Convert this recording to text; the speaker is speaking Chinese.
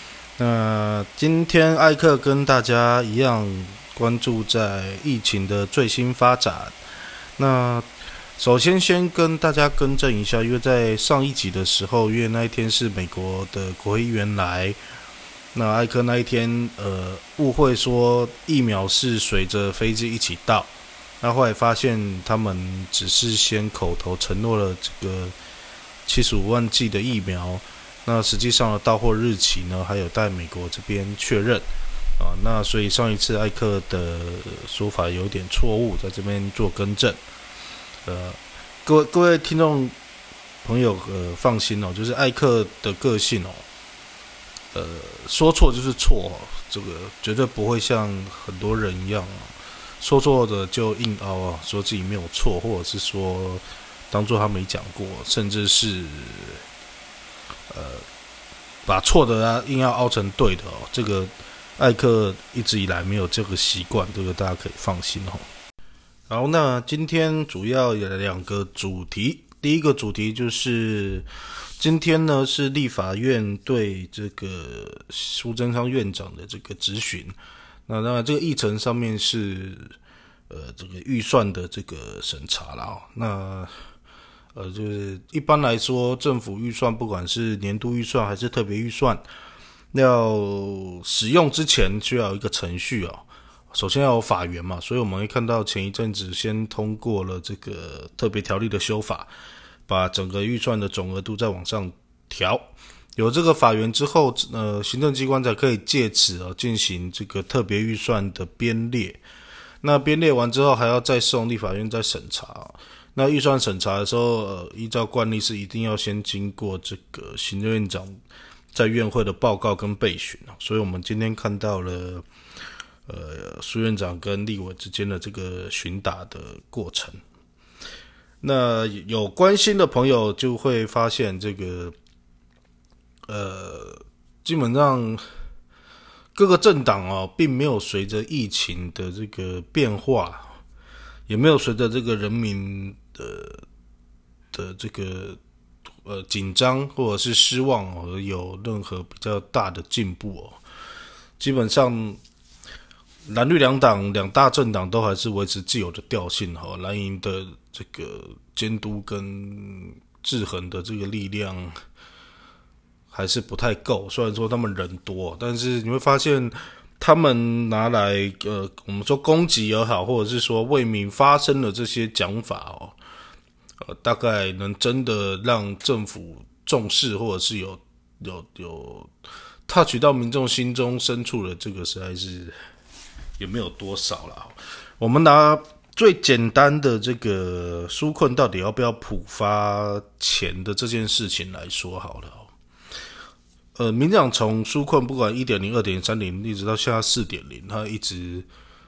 那今天艾克跟大家一样关注在疫情的最新发展。那首先先跟大家更正一下，因为在上一集的时候，因为那一天是美国的国会议员来，那艾克那一天呃误会说疫苗是随着飞机一起到。那后来发现，他们只是先口头承诺了这个七十五万剂的疫苗，那实际上的到货日期呢，还有待美国这边确认啊。那所以上一次艾克的说法有点错误，在这边做更正。呃，各位各位听众朋友，呃，放心哦，就是艾克的个性哦，呃，说错就是错，这个绝对不会像很多人一样啊。说错的就硬凹啊，说自己没有错，或者是说当做他没讲过，甚至是呃把错的啊硬要凹成对的哦。这个艾克一直以来没有这个习惯，这个大家可以放心哦。好，那今天主要有两个主题，第一个主题就是今天呢是立法院对这个苏贞昌院长的这个质询。那当然，这个议程上面是呃这个预算的这个审查了。那呃就是一般来说，政府预算不管是年度预算还是特别预算，要使用之前需要一个程序啊。首先要有法源嘛，所以我们会看到前一阵子先通过了这个特别条例的修法，把整个预算的总额度再往上调。有这个法源之后，呃，行政机关才可以借此啊进行这个特别预算的编列。那编列完之后，还要再送立法院再审查。那预算审查的时候，呃，依照惯例是一定要先经过这个行政院长在院会的报告跟备询所以我们今天看到了，呃，苏院长跟立委之间的这个询答的过程。那有关心的朋友就会发现这个。呃，基本上各个政党哦，并没有随着疫情的这个变化，也没有随着这个人民的的这个呃紧张或者是失望而有任何比较大的进步哦。基本上蓝绿两党两大政党都还是维持既有的调性哈，蓝营的这个监督跟制衡的这个力量。还是不太够。虽然说他们人多，但是你会发现，他们拿来呃，我们说攻击也好，或者是说为民发声的这些讲法哦，呃，大概能真的让政府重视，或者是有有有 touch 到民众心中深处的这个，实在是也没有多少了。我们拿最简单的这个纾困到底要不要普发钱的这件事情来说好了。呃，民党从纾困不管一点零、二点零、三点零，一直到现在四点零，他一直